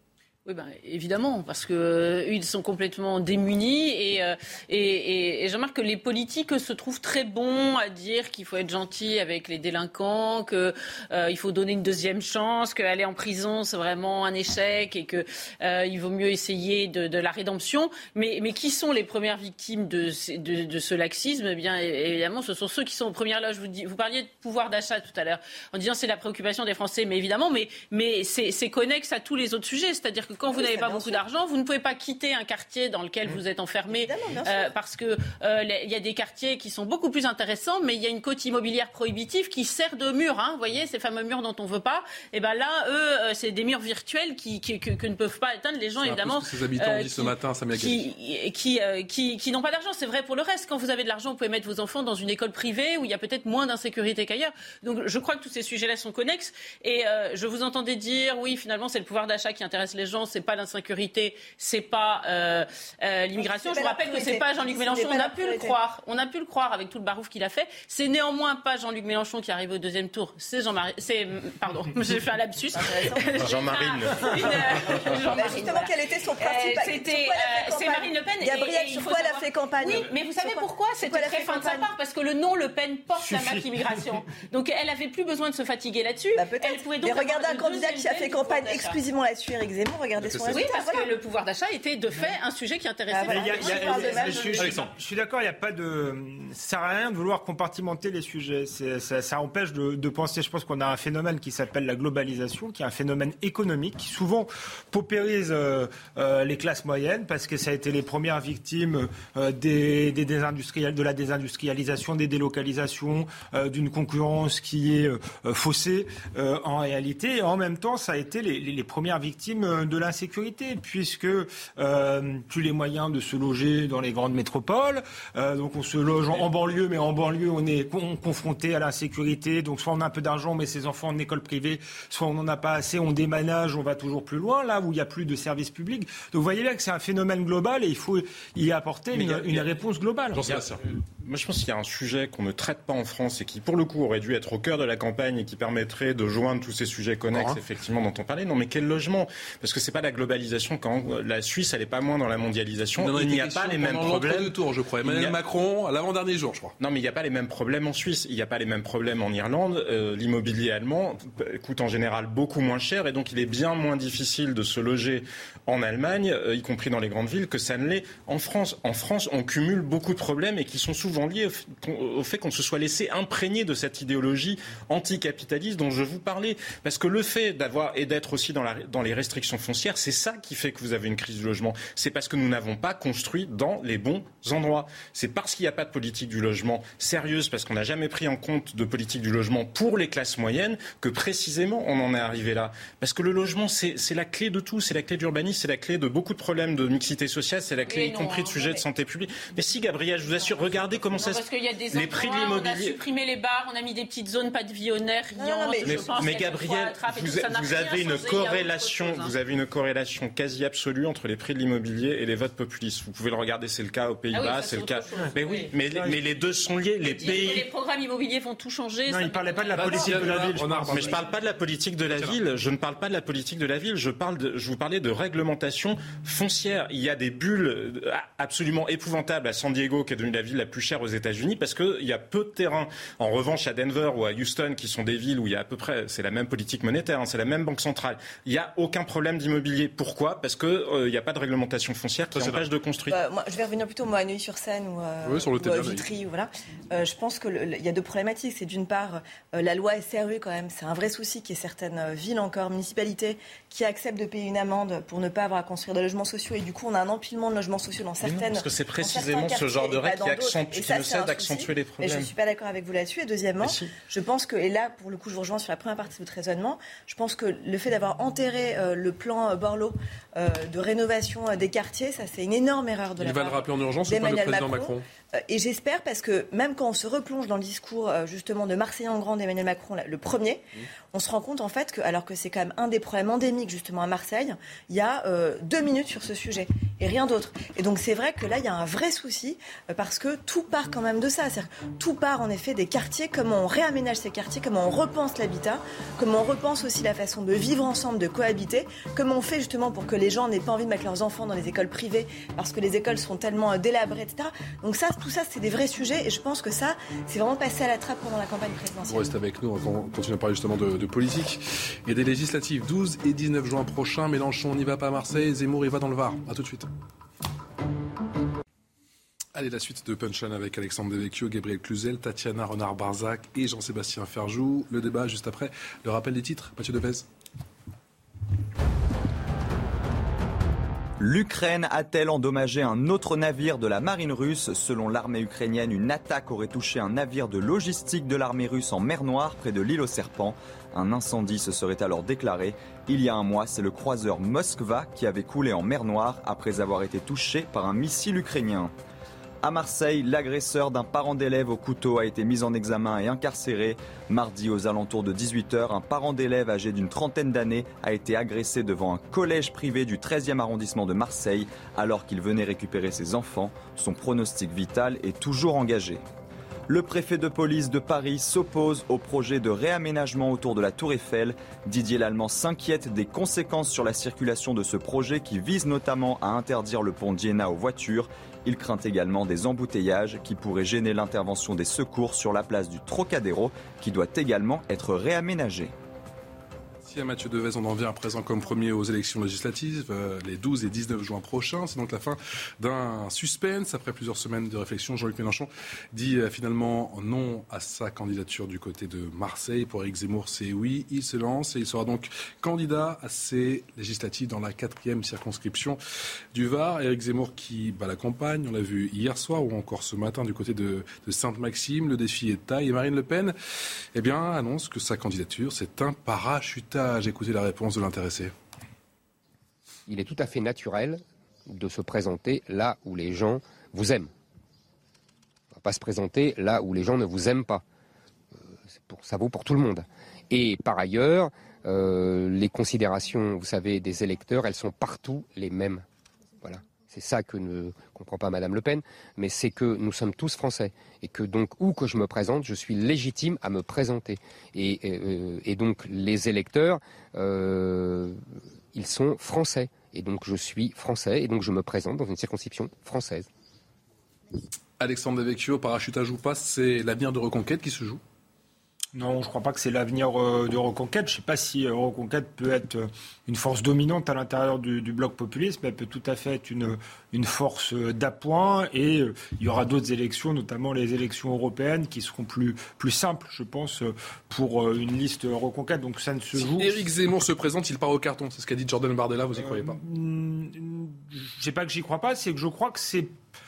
Oui, ben, évidemment, parce que euh, ils sont complètement démunis et, euh, et, et que les politiques se trouvent très bons à dire qu'il faut être gentil avec les délinquants, qu'il euh, faut donner une deuxième chance, qu'aller en prison c'est vraiment un échec et qu'il euh, vaut mieux essayer de, la rédemption. Mais, qui sont les premières victimes de ce laxisme? Eh Bien évidemment, ce sont ceux qui sont aux premières loges. Vous, vous parliez de pouvoir d'achat tout à l'heure en disant c'est la préoccupation des Français, mais évidemment, mais, mais c'est connexe à tous les autres sujets, c'est-à-dire que quand vous n'avez pas beaucoup d'argent, vous ne pouvez pas quitter un quartier dans lequel mmh. vous êtes enfermé euh, parce que euh, il y a des quartiers qui sont beaucoup plus intéressants, mais il y a une côte immobilière prohibitive qui sert de mur. Hein, vous voyez, ces fameux murs dont on veut pas. Et eh ben là, eux, euh, c'est des murs virtuels qui, qui que, ne peuvent pas atteindre les gens, évidemment. ces habitants disent ce matin, ça qui, qui, qui, qui n'ont pas d'argent. C'est vrai pour le reste. Quand vous avez de l'argent, vous pouvez mettre vos enfants dans une école privée où il y a peut-être moins d'insécurité qu'ailleurs. Donc, je crois que tous ces sujets-là sont connexes. Et je vous entendais dire, oui, finalement, c'est le pouvoir d'achat qui intéresse les gens, c'est pas l'insécurité, c'est pas euh, euh, l'immigration. Je vous rappelle que c'est pas Jean-Luc Mélenchon. On a pu le croire. On a pu le croire avec tout le barouf qu'il a fait. C'est néanmoins pas Jean-Luc Mélenchon qui arrive au deuxième tour. C'est Jean-Marie. C'est pardon, j'ai fait un lapsus. Jean-Marine. Jean justement, quel était son principe C'était c'est Marine Le Pen. Gabriel, sur quoi elle a fait campagne Oui, mais vous savez pourquoi C'était très fin de sa part parce que le nom Le Pen porte la marque immigration. Donc elle avait plus besoin de se fatiguer là-dessus. Bah, elle pouvait donc. Mais regardez un candidat qui a fait campagne exclusivement là-dessus, Eric Zemmour. Son Oui, parce que le pouvoir d'achat était de fait un sujet qui intéressait. Je suis d'accord, il n'y a pas de. Ça sert à rien de vouloir compartimenter les sujets. Ça, empêche de, penser. Je pense qu'on a un phénomène qui s'appelle la globalisation, qui est un phénomène économique qui souvent paupérise euh, euh, les classes moyennes parce que ça a été les premières victimes euh, des, des de la désindustrialisation, des délocalisations, d'une concurrence qui est faussée en réalité. Et en même temps, ça a été les, les premières victimes de l'insécurité, puisque euh, plus les moyens de se loger dans les grandes métropoles, euh, donc on se loge en, banlieue, mais en banlieue on est confronté à l'insécurité, donc soit on a un peu d'argent, mais ses enfants en école privée, soit on n'en a pas assez, on démanage, on va toujours plus loin, là où il n'y a plus de services publics. Donc vous voyez bien que c'est un phénomène global et il faut y apporter une, une, réponse globale. Moi, je pense qu'il y a un sujet qu'on ne traite pas en France et qui, pour le coup, aurait dû être au cœur de la campagne et qui permettrait de joindre tous ces sujets connexes, effectivement, dont on parlait. Non, mais quel logement? Parce que c'est pas la globalisation. Quand la Suisse, elle est pas moins dans la mondialisation, il n'y a pas les mêmes problèmes. Tour, je crois. Emmanuel Macron, à l'avant-dernier jour, je crois. Non, mais il n'y a pas les mêmes problèmes en Suisse. Il n'y a pas les mêmes problèmes en Irlande. Euh, l'immobilier allemand coûte en général beaucoup moins cher et donc il est bien moins difficile de se loger en Allemagne, euh, y compris dans les grandes villes, que ça ne l'est en France. En France, on cumule beaucoup de problèmes et qui sont souvent lié au fait qu'on se soit laissé imprégner de cette idéologie anticapitaliste dont je vous parlais. Parce que le fait d'avoir et d'être aussi dans, la, dans les restrictions foncières, c'est ça qui fait que vous avez une crise du logement. C'est parce que nous n'avons pas construit dans les bons endroits. C'est parce qu'il n'y a pas de politique du logement sérieuse, parce qu'on n'a jamais pris en compte de politique du logement pour les classes moyennes, que précisément on en est arrivé là. Parce que le logement, c'est la clé de tout. C'est la clé d'urbanisme, c'est la clé de beaucoup de problèmes de mixité sociale, c'est la clé y compris de sujets de santé publique. Mais si, Gabriel, je vous assure, regardez comment ça parce qu'il y a des les prix de l'immobilier. On a supprimé les bars, on a mis des petites zones pas de rien. mais, mais Gabriel, vous, avez une corrélation, vous avez une corrélation quasi absolue entre les prix de l'immobilier et les votes populistes. Vous pouvez le regarder, c'est le cas aux Pays-Bas, ah c'est le cas. Mais oui, mais, mais les deux sont liés. Les pays. Les programmes immobiliers vont tout changer. Non, il parlait pas de la politique de la ville. Mais je parle pas de la politique de la ville. Je ne parle pas de la politique de la ville. Je parle de, je vous parlais de réglementation foncière. Il y a des bulles absolument épouvantables à San Diego, qui est devenue la ville la plus aux États-Unis parce qu'il y a peu de terrain. En revanche, à Denver ou à Houston, qui sont des villes où il y a à peu près, c'est la même politique monétaire, hein, c'est la même banque centrale, il n'y a aucun problème d'immobilier. Pourquoi? Parce qu'il euh, n'y a pas de réglementation foncière qui empêche de construire. Euh, moi, je vais revenir plutôt moi, à Neuilly-sur-Seine ou, euh, sur le à Vitry. voilà. je pense qu'il y a deux problématiques. C'est d'une part, la loi est sérieuse quand même. C'est un vrai souci qu'il y ait certaines villes encore, municipalités, qui acceptent de payer une amende pour ne pas avoir à construire de logements sociaux. Et du coup, on a un empilement de logements sociaux dans certaines. parce que c'est précisément ce genre de règle qui accentue, d'accentuer les problèmes. Et je ne suis pas d'accord avec vous là-dessus. Et deuxièmement, je pense que, et là, pour le coup, je vous rejoins sur la première partie de votre raisonnement, je pense que le fait d'avoir enterré euh, le plan euh, Borloo euh, de rénovation des quartiers, ça, c'est une énorme erreur de Il la va le rappeler en urgence, c'est pas le président Macron, Et j'espère, parce que même quand on se replonge dans le discours justement de Marseille en grand d'Emmanuel Macron, le premier, on se rend compte en fait que, alors que c'est quand même un des problèmes endémiques justement à Marseille, il y a euh, deux minutes sur ce sujet et rien d'autre. Et donc c'est vrai que là, il y a un vrai souci euh, parce que tout part quand même de ça. Tout part en effet des quartiers, comment on réaménage ces quartiers, comment on repense l'habitat, comment on repense aussi la façon de vivre ensemble, de cohabiter, comment on fait justement pour que les gens n'aient pas envie de mettre leurs enfants dans les écoles privées parce que les écoles sont tellement euh, délabrées, etc. Donc ça, tout ça, c'est des vrais sujets et je pense que ça, c'est vraiment passé à la trappe pendant la campagne présidentielle. Vous restez avec nous, on continue à parler justement de, politique et des législatives 12 et 19 juin prochain. Mélenchon n'y va pas à Marseille, Zemmour y va dans le Var. A tout de suite. Allez, la suite de Punchline avec Alexandre Devecchio, Gabriel Cluzel, Tatiana Renard-Barzac et Jean-Sébastien Ferjou. Le débat juste après. Le rappel des titres, Mathieu Devez. L'Ukraine a-t-elle endommagé un autre navire de la marine russe Selon l'armée ukrainienne, une attaque aurait touché un navire de logistique de l'armée russe en mer Noire, près de l'île aux Serpents. Un incendie se serait alors déclaré. Il y a un mois, c'est le croiseur Moskva qui avait coulé en mer Noire après avoir été touché par un missile ukrainien. À Marseille, l'agresseur d'un parent d'élève au couteau a été mis en examen et incarcéré. Mardi, aux alentours de 18h, un parent d'élève âgé d'une trentaine d'années a été agressé devant un collège privé du 13e arrondissement de Marseille alors qu'il venait récupérer ses enfants. Son pronostic vital est toujours engagé. Le préfet de police de Paris s'oppose au projet de réaménagement autour de la Tour Eiffel. Didier Lallemand s'inquiète des conséquences sur la circulation de ce projet qui vise notamment à interdire le pont d'Iéna aux voitures. Il craint également des embouteillages qui pourraient gêner l'intervention des secours sur la place du Trocadéro qui doit également être réaménagée. Merci à Mathieu Devez. On en vient à présent comme premier aux élections législatives, euh, les 12 et 19 juin prochains. C'est donc la fin d'un suspense. Après plusieurs semaines de réflexion, Jean-Luc Mélenchon dit euh, finalement non à sa candidature du côté de Marseille. Pour Eric Zemmour, c'est oui. Il se lance et il sera donc candidat à ces législatives dans la quatrième circonscription du Var. Eric Zemmour qui bat la campagne, on l'a vu hier soir ou encore ce matin du côté de, Sainte-Maxime. Le défi est de taille. Et Marine Le Pen eh bien, annonce que sa candidature, c'est un parachutage Écoutez la réponse de l'intéressé. Il est tout à fait naturel de se présenter là où les gens vous aiment. On ne va pas se présenter là où les gens ne vous aiment pas. Euh, ça vaut pour tout le monde. Et par ailleurs, euh, les considérations, vous savez, des électeurs, elles sont partout les mêmes. C'est ça que ne comprend pas Madame Le Pen, mais c'est que nous sommes tous français et que donc où que je me présente, je suis légitime à me présenter. Et, euh, donc les électeurs, euh, ils sont français et donc je suis français et donc je me présente dans une circonscription française. Alexandre Devecchio, parachutage ou pas, c'est l'avenir de Reconquête qui se joue non, je ne crois pas que c'est l'avenir euh, de Reconquête. Je ne sais pas si euh, Reconquête peut être euh, une force dominante à l'intérieur du, bloc populiste, mais elle peut tout à fait être une, une force d'appoint. Et il y aura d'autres élections, notamment les élections européennes, qui seront plus, plus simples, je pense, pour une liste Reconquête. Donc ça ne se joue. Si Éric Zemmour se présente, il part au carton. C'est ce qu'a dit Jordan Bardella. Vous n'y croyez pas? Je ne sais pas que j'y crois pas. C'est que je crois que c'est